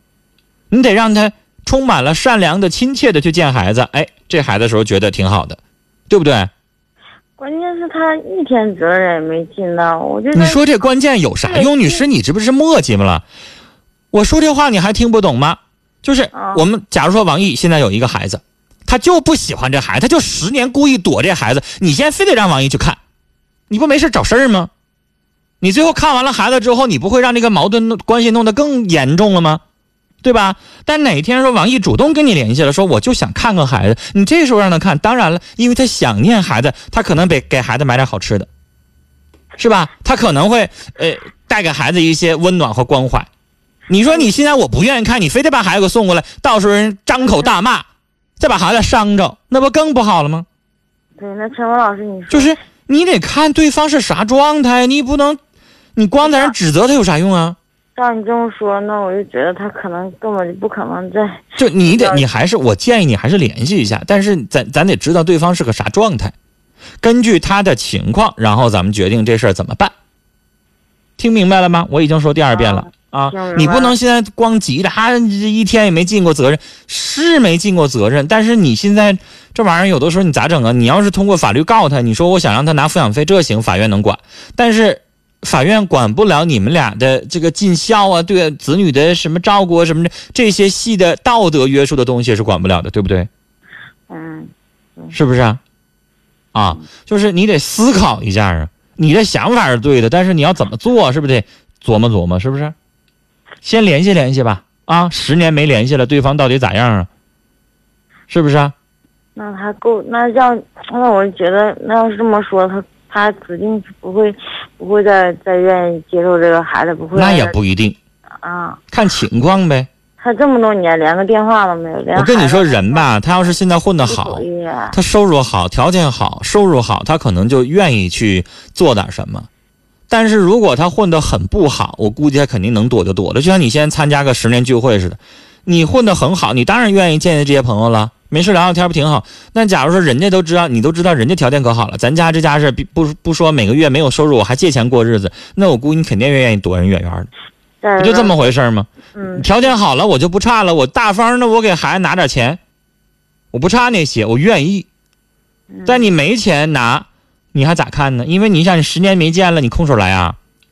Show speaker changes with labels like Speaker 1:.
Speaker 1: 你得让他充满了善良的、亲切的去见孩子，哎，这孩子时候觉得挺好的。对不对？
Speaker 2: 关键是他一天责任也没尽到，我就
Speaker 1: 你说这关键有啥
Speaker 2: 对
Speaker 1: 用？女士，你这不是磨叽吗了？我说这话你还听不懂吗？就是
Speaker 2: 啊
Speaker 1: 我们假如说王毅现在有一个孩子，他就不喜欢这孩子，他就十年故意躲这孩子，你现在非得让王毅去看，你不没事找事儿吗？你最后看完了孩子之后，你不会让这个矛盾关系弄得更严重了吗？对吧？但哪天说王毅主动跟你联系了，说我就想看看孩子，你这时候让他看，当然了，因为他想念孩子，他可能得给孩子买点好吃的，是吧？他可能会呃带给孩子一些温暖和关怀。你说你现在我不愿意看，你非得把孩子给我送过来，到时候人张口大骂，再把孩子伤着，那不更不好了吗？
Speaker 2: 对，那陈文老师，你说
Speaker 1: 就是你得看对方是啥状态，你不能，你光在那指责他有啥用啊？
Speaker 2: 照你这么说，那我就觉得他可能根本就不可能再
Speaker 1: 就你得，你还是我建议你还是联系一下，但是咱咱得知道对方是个啥状态，根据他的情况，然后咱们决定这事儿怎么办。听明白了吗？我已经说第二遍了啊
Speaker 2: 听明白！
Speaker 1: 你不能现在光急着，他、这一天也没尽过责任，是没尽过责任，但是你现在这玩意儿有的时候你咋整啊？你要是通过法律告他，你说我想让他拿抚养费，这行，法院能管，但是法院管不了你们俩的这个尽孝啊，对子女的什么照顾啊，什么的这些细的道德约束的东西是管不了的，对不对？
Speaker 2: 嗯，
Speaker 1: 是不是啊？啊，就是你得思考一下啊，你的想法是对的，但是你要怎么做，是不是得琢磨琢磨，是不是？先联系联系吧，啊，十年没联系了，对方到底咋样啊？是不是啊？
Speaker 2: 那他够，那要那我觉得，那要是这么说，他他指定是不会不会再再愿意接受这个孩子，不会
Speaker 1: 那也
Speaker 2: 再
Speaker 1: 不一定，
Speaker 2: 啊。
Speaker 1: 看情况呗。
Speaker 2: 他这么多年连个电话都没有，连
Speaker 1: 我跟
Speaker 2: 孩
Speaker 1: 你
Speaker 2: 子
Speaker 1: 说，人吧，他要是现在混得
Speaker 2: 都
Speaker 1: 好
Speaker 2: 不，理啊
Speaker 1: 他收入好，条件好，收入好，他可能就愿意去做点什么。但是如果他混得很不好，我估计他肯定能躲就躲了。就像你现在参加个十年聚会似的，你混得很好，你当然愿意见见这些朋友了，没事聊聊天不挺好？那假如说人家都知道，你都知道人家条件可好了，咱家这家是比不不说每个月没有收入，我还借钱过日子，那我估计你肯定愿意躲人远远的，
Speaker 2: 再
Speaker 1: 不就
Speaker 2: 说
Speaker 1: 这么回事儿吗？
Speaker 2: 嗯
Speaker 1: 条件好了，我就不差了，我大方的，我给孩子拿点钱，我不差那些，我愿意。
Speaker 2: 嗯
Speaker 1: 但你没钱拿，你还咋看呢？因为你想，你十年没见了，你空手来啊，